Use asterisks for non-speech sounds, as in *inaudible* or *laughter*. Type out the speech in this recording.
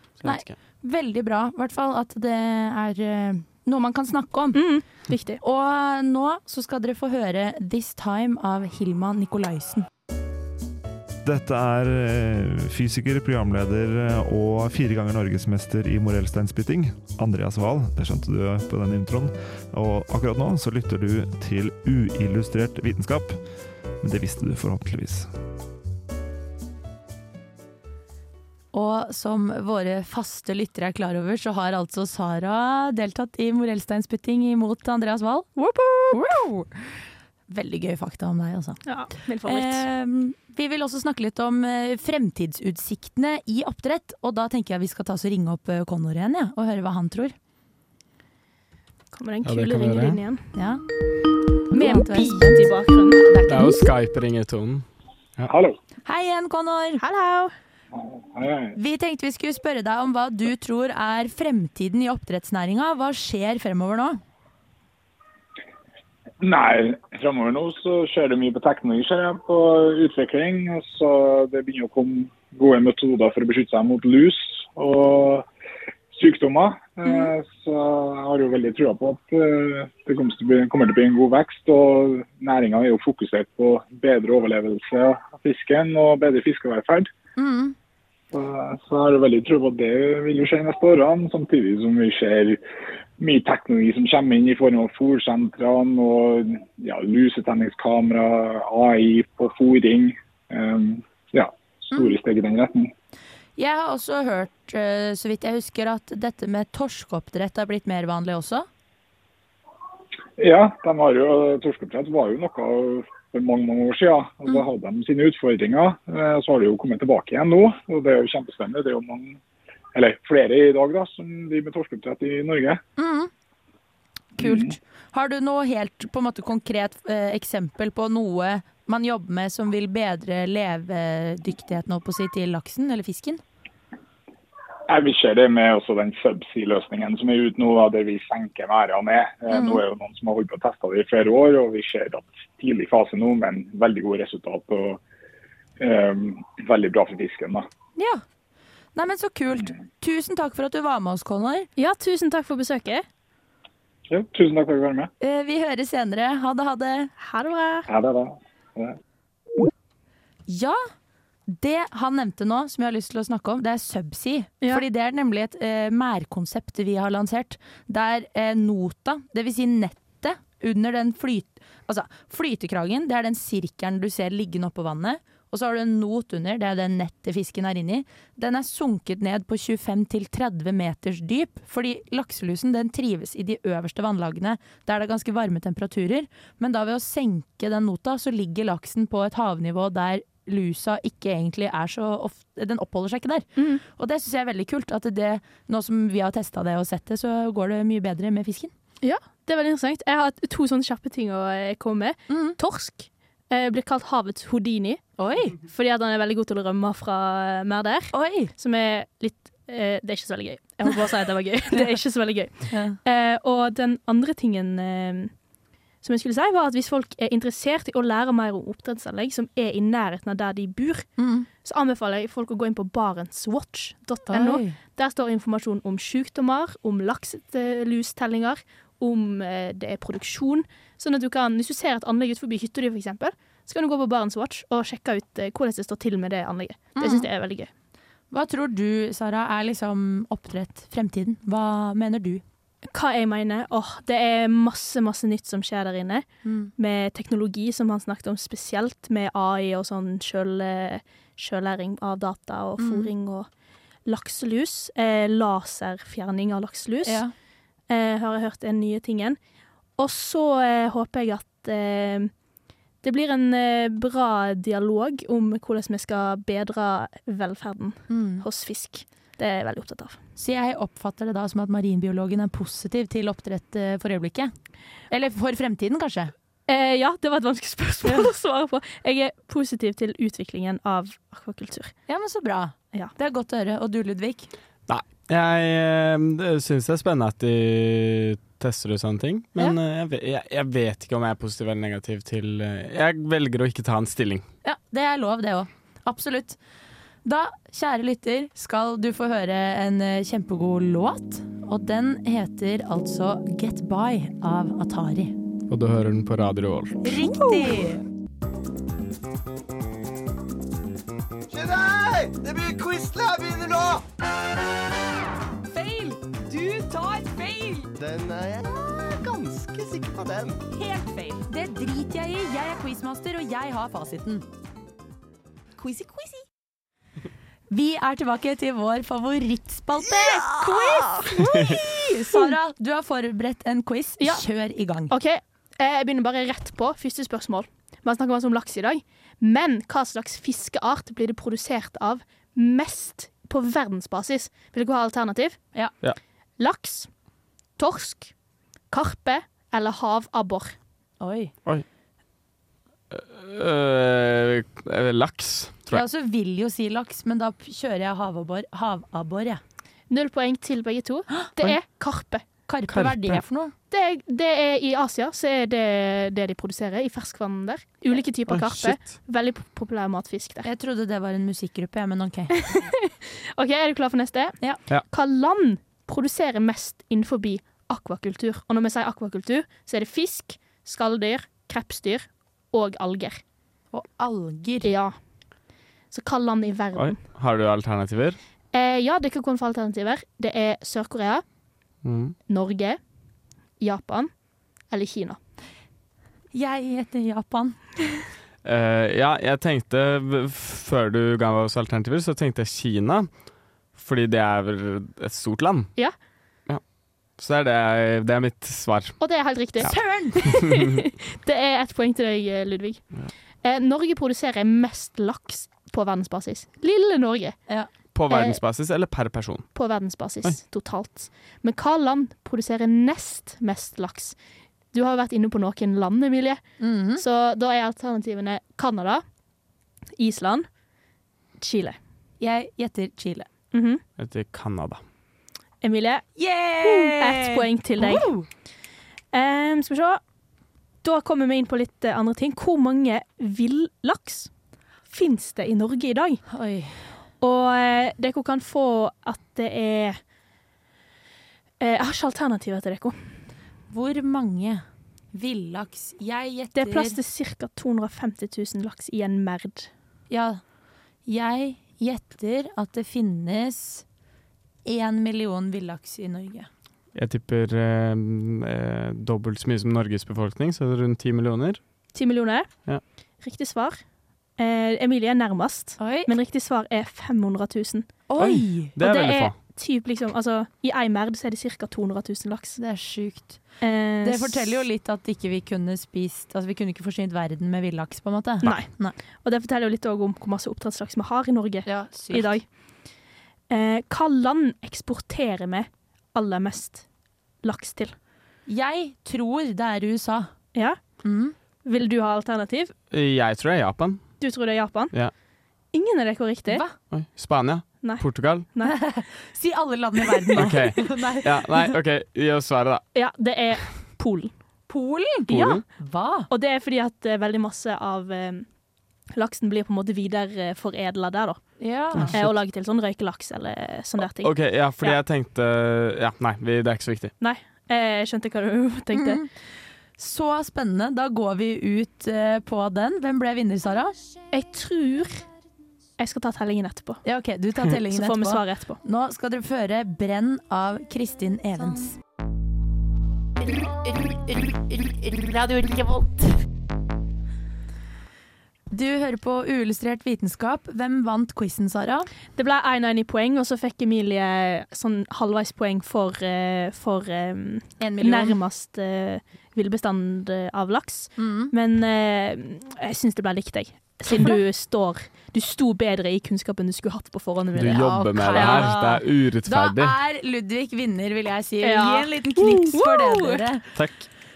Nei, ikke. Veldig bra, i hvert fall at det er eh, noe man kan snakke om. Mm, Riktig. Og nå så skal dere få høre 'This Time' av Hilma Nikolaisen. Dette er eh, fysiker, programleder eh, og fire ganger norgesmester i morellsteinspytting, Andreas Wahl. Det skjønte du på den introen. Og akkurat nå så lytter du til uillustrert vitenskap. Men det visste du forhåpentligvis. Og som våre faste lyttere er klar over, så har altså Sara deltatt i morellsteinspytting imot Andreas Wahl. Wow! Veldig gøy fakta om deg, altså. Ja. Eh, vi vil også snakke litt om eh, fremtidsutsiktene i oppdrett. Og da tenker jeg vi skal ta oss og ringe opp eh, Connor igjen, ja, og høre hva han tror. Kommer den Ja, ringer kule vi gjøre. ringelyden igjen. Ja. Med en beat i bakgrunnen. Det er jo Skype-ringetonen. Hallo. Hei igjen, Connor. Hallo! Vi tenkte vi skulle spørre deg om hva du tror er fremtiden i oppdrettsnæringa. Hva skjer fremover nå? Nei, fremover nå så skjer det mye på teknologi, ser jeg, på utvikling. Så det begynner å komme gode metoder for å beskytte seg mot lus. Og sykdommer. Mm. Så jeg har jo veldig trua på at eh, det kommer til bli, kommer til å bli en god vekst. Og næringa er jo fokusert på bedre overlevelse av fisken og bedre fiskevelferd. Mm. Så, så jeg har veldig tro på at det vil jo skje neste årene, samtidig som vi ser mye teknologi som kommer inn i form av fòrsentrene og ja, lusetenningskamera, AI på fôring. Um, ja, store steg i den retning. Jeg har også hørt, eh, så vidt jeg husker, at dette med torskeoppdrett har blitt mer vanlig også. Ja, de har jo, torskeoppdrett var jo noe for mange mange år siden. og Da hadde de sine utfordringer. Eh, Så har de jo kommet tilbake igjen nå. og Det er jo kjempespennende. Det er jo mange, eller flere i dag da, som driver med torskeoppdrett i Norge. Mm. Kult. Har du noe helt på en måte konkret eh, eksempel på noe man jobber med som vil bedre levedyktigheten på si, til laksen eller fisken? Nei, Vi ser det med også den subsea-løsningen som er ute nå, der vi senker merdene ned. Eh, Mhm. Nå er jo noen som har holdt på å teste det i flere år, og vi ser at tidlig fase nå, men veldig gode resultat. og um, Veldig bra for fisken. da. Ja. Nei, men Så kult. Tusen takk for at du var med oss, Connor. Ja, tusen takk for besøket. Ja, tusen takk for at du var med. Eh, Vi høres senere. Ha det, ha det. Ha det bra. Ja, det ha det. Ja. Det han nevnte nå, som jeg har lyst til å snakke om, det er subsea. Ja. Fordi det er nemlig et eh, mærkonsept vi har lansert. Der eh, nota, dvs. Si nettet under den flyt... Altså, flytekragen, det er den sirkelen du ser liggende oppå vannet. Og så har du en not under, det er det nettet fisken er inni. Den er sunket ned på 25-30 meters dyp, fordi lakselusen den trives i de øverste vannlagene, der det er ganske varme temperaturer. Men da ved å senke den nota, så ligger laksen på et havnivå der lusa ikke egentlig er så ofte Den oppholder seg ikke der. Mm. Og det syns jeg er veldig kult. At det, nå som vi har testa det og sett det, så går det mye bedre med fisken. Ja, det er veldig interessant. Jeg har to sånne kjappe ting å eh, komme med. Mm. Torsk eh, blir kalt havets Houdini. Oi! Fordi at han er veldig god til å rømme fra eh, merder. Oi! Som er litt eh, Det er ikke så veldig gøy. Jeg holdt på å si at det var gøy. *laughs* Det er ikke så veldig gøy. Ja. Eh, og den andre tingen eh, som jeg skulle si, var at hvis folk er interessert i å lære mer om oppdrettsanlegg som er i nærheten av der de bor, mm. så anbefaler jeg folk å gå inn på barentswatch.no. Der står informasjon om sykdommer, om lakselustellinger, om eh, det er produksjon. Sånn at du kan, hvis du ser et anlegg ut forbi hytta di, f.eks., så kan du gå på Barentswatch og sjekke ut eh, hvordan det står til med det anlegget. Det syns jeg er veldig gøy. Hva tror du, Sara, er liksom oppdrett fremtiden? Hva mener du? Hva jeg mener? Åh, det er masse, masse nytt som skjer der inne. Mm. Med teknologi, som han snakket om spesielt, med AI og sånn sjøl, sjøllæring av data og Mm. og lakselus. Eh, laserfjerning av lakselus. Ja. Eh, har jeg hørt den nye tingen. Og så eh, håper jeg at eh, det blir en eh, bra dialog om hvordan vi skal bedre velferden Mm. hos fisk. Det er jeg veldig opptatt av. Så jeg oppfatter det da som at marinbiologen er positiv til oppdrett eh, for øyeblikket? Eller for fremtiden, kanskje? Eh, ja, det var et vanskelig spørsmål å svare på. Jeg er positiv til utviklingen av akvakultur. Ja, men så bra. Ja. Det er godt å høre. Og du, Ludvig? Jeg eh, syns det er spennende at de tester ut sånne ting, men ja. jeg, ve- jeg, jeg vet ikke om jeg er positiv eller negativ til eh, Jeg velger å ikke ta en stilling. Ja, det er lov, det òg. Absolutt. Da, kjære lytter, skal du få høre en eh, kjempegod låt. Og den heter altså Get By av Atari. Og du hører den på Radio Revolt. Riktig! Skynd deg! Det blir quiz-lab begynner nå! Den er jeg ganske sikker på den. Helt feil. Det driter jeg i. Jeg er quizmaster, og jeg har fasiten. Quizy, quizy. Vi er tilbake til vår favorittspalte, quiz! Sara, du har forberedt en quiz. Ja. Kjør i gang. OK, eh, jeg begynner bare rett på. Første spørsmål. Vi har snakket masse om laks i dag. Men hva slags fiskeart blir det produsert av mest på verdensbasis? Vil dere ha alternativ? Ja. Ja. Laks, torsk, karpe eller havabbor? Oi. Oi. Uh, uh, laks, tror Jeg jeg. også vil jo si laks, men da kjører jeg havabbor. Havabbor, jeg. Null poeng til begge to. *gasps* Det er karpe. Karpe, hva er det for noe? Det er, det er I Asia så er det det de produserer, i ferskvann der. Ulike typer oh, karpe. shit. Veldig populær matfisk der. Jeg trodde det var en musikkgruppe, ja, men OK. *laughs* OK, er du klar for neste? Ja. Ja. Hva land produserer mest innenfor akvakultur. Og når vi sier akvakultur, så er det fisk, skalldyr, krepsdyr og alger. Og alger? Ja. Så hva land i verden? Oi, har du alternativer? Eh, ja, det kan komme for alternativer. Det er Sør-Korea, Mm. Norge, Japan eller Kina. Jeg heter Japan. Eh, ja, jeg tenkte Før du ga oss alternativer, så tenkte jeg Kina. Fordi det er vel et stort land. Ja. Ja. Så det er, det, det er mitt svar. Og det er helt riktig. Ja. Søren! *laughs* det er ett poeng til deg, eh, Ludvig. Eh, Norge produserer mest laks på verdensbasis. Lille Norge. På Eh, verdensbasis eller per person? På verdensbasis Oi. totalt. Men hva land produserer nest mest laks? Du har jo vært inne på noen land, Emilie. Mhm. Så da er alternativene Canada, Island, Chile. Jeg gjetter Chile. Mhm. Etter Canada. Emilie, Yay! ett poeng til deg. Em, skal vi se. Da kommer vi inn på litt eh, andre ting. Hvor mange villaks fins det i Norge i dag? Oi. Og eh, dere kan få at det er eh, Jeg har ikke alternativer til dere. Hvor mange villaks? Jeg gjetter Det er plass til ca. 250 000 laks i en merd. Ja. Jeg gjetter at det finnes én million villaks i Norge. Jeg tipper eh, eh, dobbelt så mye som Norges befolkning, så rundt ti millioner. 10 millioner. Ja. Riktig svar. Eh, Emilie er nærmest, men riktig svar er 500 000. Oi! Det er Og veldig få. Typ liksom, altså, I ei merd så er det ca. 200 000 laks. Det er sjukt. Eh, Det forteller jo litt at ikke vi kunne spist Altså vi kunne ikke forsynt verden med villaks, på en måte. Nei. Og det forteller jo litt også om hvor masse oppdrettslaks vi har i Norge ja, i dag. Eh, hva land eksporterer vi aller mest laks til? Jeg tror det er USA. Ja? Mm. Vil du ha alternativ? Jeg tror det er Japan. Du tror det er Japan? Ja. Ingen av dere er riktig. Hva? Oi. Spania. Nei. Portugal. Nei. *laughs* Si alle land i verden, da. OK. *laughs* Nei. Ja, nei, OK. Gi oss svaret, da. Ja, det er Polen. Polen? Polen? Ja. Hva? Og det er fordi at uh, veldig masse av eh, laksen blir på en måte videreforedla der, da. Ja. Eh, og laget til sånn røykelaks eller sånne der ting. OK, ja, fordi Ja. jeg tenkte Ja, nei, vi, det er ikke så viktig. Nei, jeg skjønte hva du *laughs* tenkte. Mm. Så spennende. Da går vi ut uh, på den. Hvem ble vinner, Sara? Jeg tror jeg skal ta tellingen etterpå. Ja, ok, du tar tellingen etterpå. *laughs* Så får vi svaret etterpå. Nå skal dere føre 'Brenn' av Kristin Evens. Radio Revolt. Du hører på Uillustrert vitenskap. Hvem vant quizen, Sara? Det ble 1-1 i poeng, og så fikk Emilie sånn halvveis poeng for, eh, for um, nærmest uh, villbestand av laks. Mm. Men uh, jeg syns det ble likt, jeg. Siden du står Du sto bedre i kunnskapen du skulle hatt på forhånd. Du jobber med det her. Det er urettferdig. Da er Ludvig vinner, vil jeg si. Ja. Gi en liten knips for det, dere. Takk.